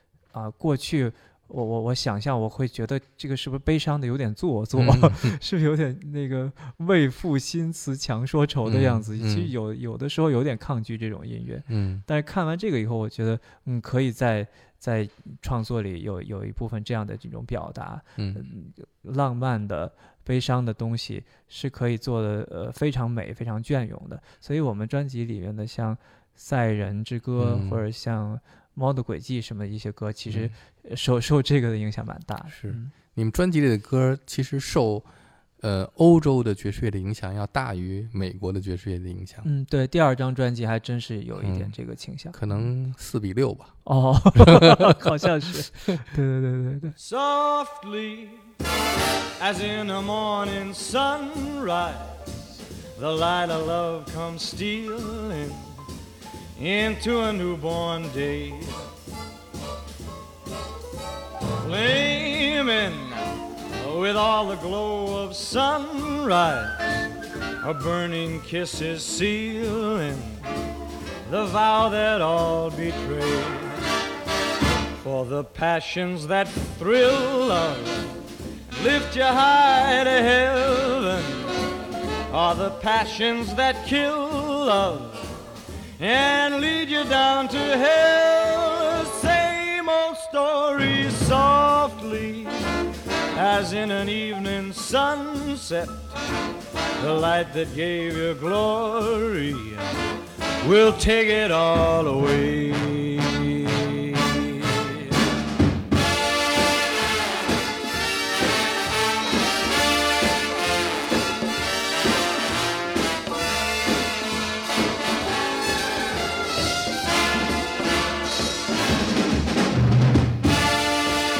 啊，过去我我我想象我会觉得这个是不是悲伤的有点做作，嗯 是不是有点那个为赋新词强说愁的样子？嗯其实嗯。有有的时候有点抗拒这种音乐，嗯。但是看完这个以后，我觉得嗯，可以在在创作里有有一部分这样的这种表达，嗯。嗯，浪漫的、悲伤的东西是可以做的，呃，非常美、非常隽永的。所以，我们专辑里面的像《赛人之歌》嗯或者像《猫的轨迹》什么一些歌，其实受受这个的影响蛮大。是嗯你们专辑里的歌其实受呃欧洲的爵士乐的影响要大于美国的爵士乐的影响，嗯，对，第二张专辑还真是有一点嗯这个倾向。可能四比六吧。哦，好像是，对对对对对。softly as in a morning sunrise the light of love comes stealing into a newborn day flaming with all the glow of sunrise. A burning kiss is sealing the vow that all betray for the passions that thrill love lift you high to heaven. Are the passions that kill love and lead you down to hell. Same old story as in an evening sunset. The light that gave you glory will take it all away